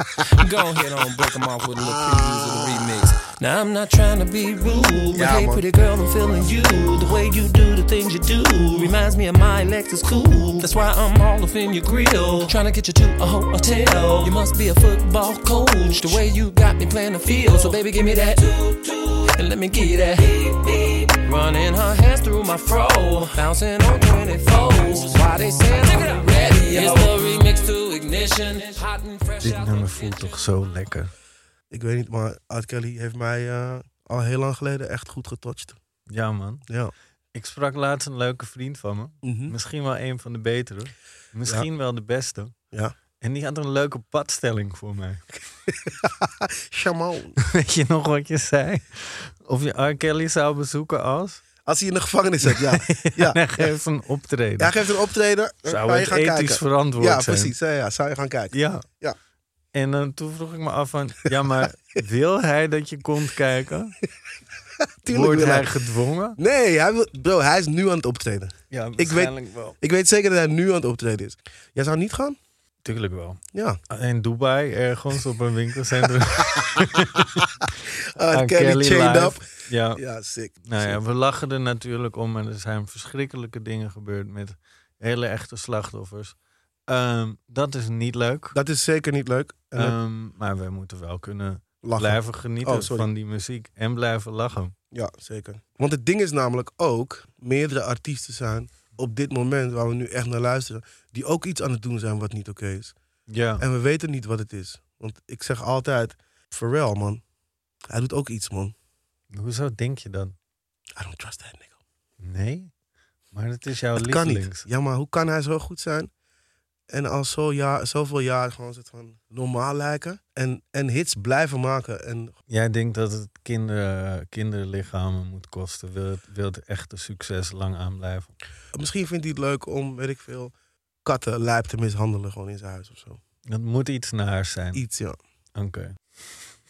go ahead on break 'em off with a little previews of the remix. Now, I'm not trying to be rude, but Yeah, hey, man. pretty girl, I'm feeling you. The way you do the things you do reminds me of my Lexus cool. That's why I'm all up in your grill, trying to get you to a hotel. You must be a football coach, the way you got me playing the field. So, baby, give me that. And let me give you that. Running her hands through my fro, bouncing on 24s. Why they saying I'm ready? It's the remix to ignition, hot and fresh. Dit out nummer the voelt kitchen. toch zo lekker. Ik weet niet, maar R. Kelly heeft mij eh, al heel lang geleden echt goed getouched. Ja, man. Ja. Ik sprak laatst een leuke vriend van me. Mhm. Misschien wel een van de betere. Misschien wel de beste. Ja. En die had een leuke padstelling voor mij. Shaman. Weet je nog wat je zei? Of je R. Kelly zou bezoeken als... Als hij in de gevangenis zit, ja. ja. En hij geeft een optreden. Hij geeft een optreden, dan Zou kan je het gaan ethisch kijken. verantwoord ja, zijn? Precies, ja, ja, zou je gaan kijken. Ja. Ja. En dan toen vroeg ik me af van... Ja, maar wil hij dat je komt kijken? Tuurlijk Wordt wil hij hij. gedwongen? Nee, hij wil, bro, hij is nu aan het optreden. Ja, weet- waarschijnlijk wel. Ik weet zeker dat hij nu aan het optreden is. Jij zou niet gaan? Tuurlijk wel. Ja. In Dubai, ergens op een winkelcentrum. Uh, R. Kelly chained Ah, live. up. Ja. Ja, sick. Nou ja, we lachen er natuurlijk om. En er zijn verschrikkelijke dingen gebeurd met hele echte slachtoffers. Ehm, dat is niet leuk. Dat is zeker niet leuk. En dat- Ehm, maar we moeten wel kunnen lachen. blijven genieten Oh, sorry. van die muziek. En blijven lachen. Ja, zeker. Want het ding is namelijk ook, meerdere artiesten zijn op dit moment, waar we nu echt naar luisteren, die ook iets aan het doen zijn wat niet oké is. Ja. En we weten niet wat het is. Want ik zeg altijd, Pharrell man, hij doet ook iets man. Hoezo denk je dat? I don't trust that nigga. Nee? Maar het is jouw Het kan niet. lievelings. Ja, maar hoe kan hij zo goed zijn? En al zo jaar, zoveel jaar gewoon soort van normaal lijken. En, en hits blijven maken. En Jij denkt dat het kinder, eh, kinderlichamen moet kosten. Wil het, wil het echte succes lang aanblijven? misschien vindt hij het leuk om, weet ik veel, katten lijp te mishandelen gewoon in zijn huis of zo. Dat moet iets naars zijn. Iets, ja. Oké.